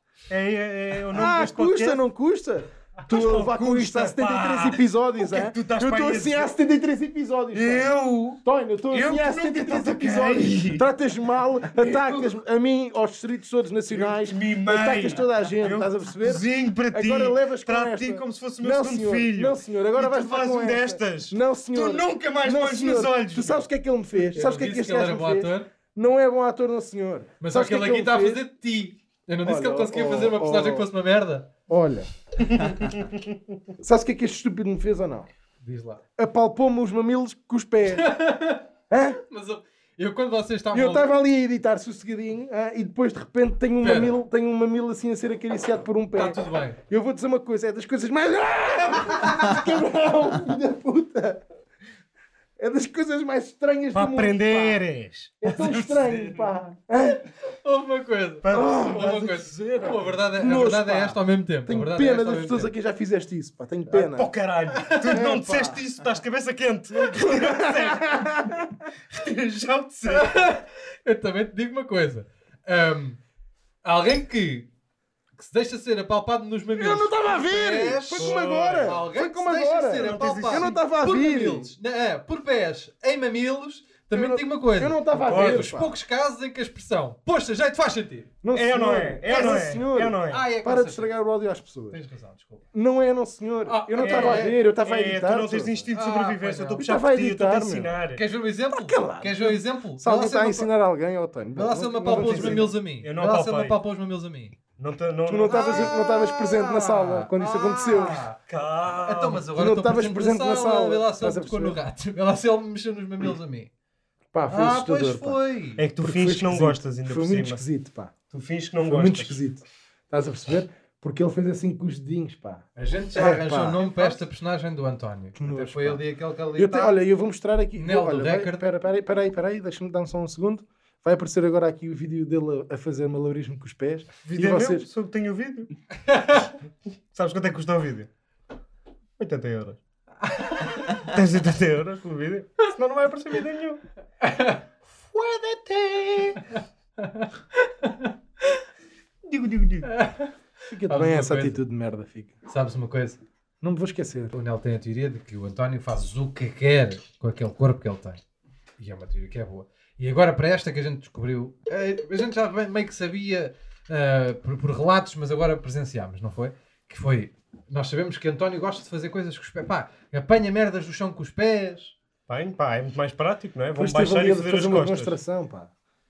É, é, é o nome Ah, deste custa, podcast. não custa? Tu a não levar com isto há custa, 73 pá. episódios, O que é que hã? tu estás Eu para estou aí a assim há dizer? É, 73 episódios. Tony. Eu? Tony, eu estou Eu assim que há nunca te 73 toquei. episódios. Tratas mal, atacas a mim, aos distritos todos nacionais, Eu te mimei. atacas toda a gente, Eu estás a perceber? Cozinho para ti. Agora levas com Trato esta. ti como se fosse o meu Não, segundo senhor. filho. Não, senhor. Agora E vais tu levar fazes com um esta. destas. não, senhor. Tu nunca mais não, pões nos senhor. olhos. Tu sabes o que é que ele me fez? Sabes o que é que disse este ele gajo me era bom fez? ator, Não é bom ator, não, senhor. mas Sabes o que é que aquele aqui está a ele me fazer de ti. Eu não disse que Olha, ele conseguia oh, fazer uma personagem oh. que fosse uma merda. Olha. Sabes o que é que este estúpido me fez ou não? Diz lá. Apalpou-me os mamilos com os pés. Tá Hã? Mas eu, eu quando vocês estavam. Eu estava ali a editar sossegadinho hã? e depois de repente tenho um, Pera. mamilo, tenho um mamilo assim a ser acariciado por um pé. Está tá tudo bem. Eu vou dizer uma coisa, é das coisas mais. Ah! Cabrão, filho da puta! É das coisas mais estranhas Para do mundo. pá. aprenderes. É tão estranho, pá! Hã? Houve uma coisa. Para Oh, Houve vais uma dizer, coisa. Pô, a verdade, é, a Nojo, verdade é pá. esta ao mesmo tempo. a Tenho verdade é pena esta ao das mesmo pessoas a tempo. quem já fizeste isso, pá! Tenho pena! Pô, caralho. Tu não É, pá. disseste isso. Estás de cabeça quente. Não te disseste. Já o disseste. Eu também te digo uma coisa. Ahm, alguém que, que se deixa ser apalpado nos mamilos. Eu não estava a ver! Pés, Foi como agora! Alguém Foi que como se deixa agora! ser Não tens apalpado isso. Eu não estava a por ver. mamilos. Não, é, por pés em mamilos. Também Eu não- te digo uma coisa. Eu não estava a Olha, ver! Os pá. poucos casos em que a expressão poxa, jeito faz sentido. Não, É ou não senhor. é? É ou não é? senhor. É ou não é? Ah, é com Para de certeza. estragar o áudio às pessoas. Tens razão, desculpa. Não é, não, senhor. Ah, eu não é, estava a é. ver, eu estava a É, editar. tu não pô. tens instinto de Ah, sobrevivência. pois Eu estou não. a puxar Estava a por ti. Eu estou a editar, meu. ensinar. Queres ver um exemplo? Tá calado. Queres ver um exemplo? Se alguém Vê lá está a uma- ensinar alguém, ó Tony. Vê lá se ele me apalpou os dizer. mamilos a mim. Eu não Vê lá se ele me apalpei. apalpou os mamilos a mim. Não te- não- Tu não tá estavas Ah! não estavas presente na sala quando isso aconteceu. Ah! Calma. Então, mas Tu agora não estou estavas presente na sala. Vê lá se ele Estás a tocou no rato. Vê lá se ele me mexeu nos mamilos a mim. Pá, foi Ah, assustador. pois pá. foi. É que tu Porque finges foi que não esquisito. gostas ainda Foi por muito cima. esquisito, pá. Tu finges que não Foi gostas. muito esquisito. Estás a perceber? Porque ele fez assim com os dedinhos, pá. A gente já Epá. arranjou o nome para esta personagem do António. Até nojo, foi pá. ali aquele que ali Eu te- está. olha, eu vou mostrar aqui. é Nel do olha, vai- Deckard. Pera, pera, aí, pera aí, pera aí, deixa-me dar só um segundo. Vai aparecer agora aqui o vídeo dele a- a fazer malabarismo com os pés. Vídeo e é vocês. meu? Sou eu que tenho o vídeo. Sabes quanto é que custa o vídeo? 80 euros. Tens 80 euros com o vídeo? Senão não vai aparecer vídeo nenhum. Foda-te! Digo, digo, digo. Fica-te Sabes bem uma essa coisa? atitude de merda, fica. Sabes uma coisa? Não me vou esquecer. O Nel tem a teoria de que o António faz o que quer com aquele corpo que ele tem. E é uma teoria que é boa. E agora para esta que a gente descobriu, eh, a gente já bem- meio que sabia eh, por, por relatos, mas agora presenciámos, não foi? Que foi, nós sabemos que António gosta de fazer coisas com os pés. Pá, apanha merdas do chão com os pés. Bem, pá, é muito mais prático, não é? Vão Depois teve baixar ali e a de fazer as fazer uma costas. demonstração, pá.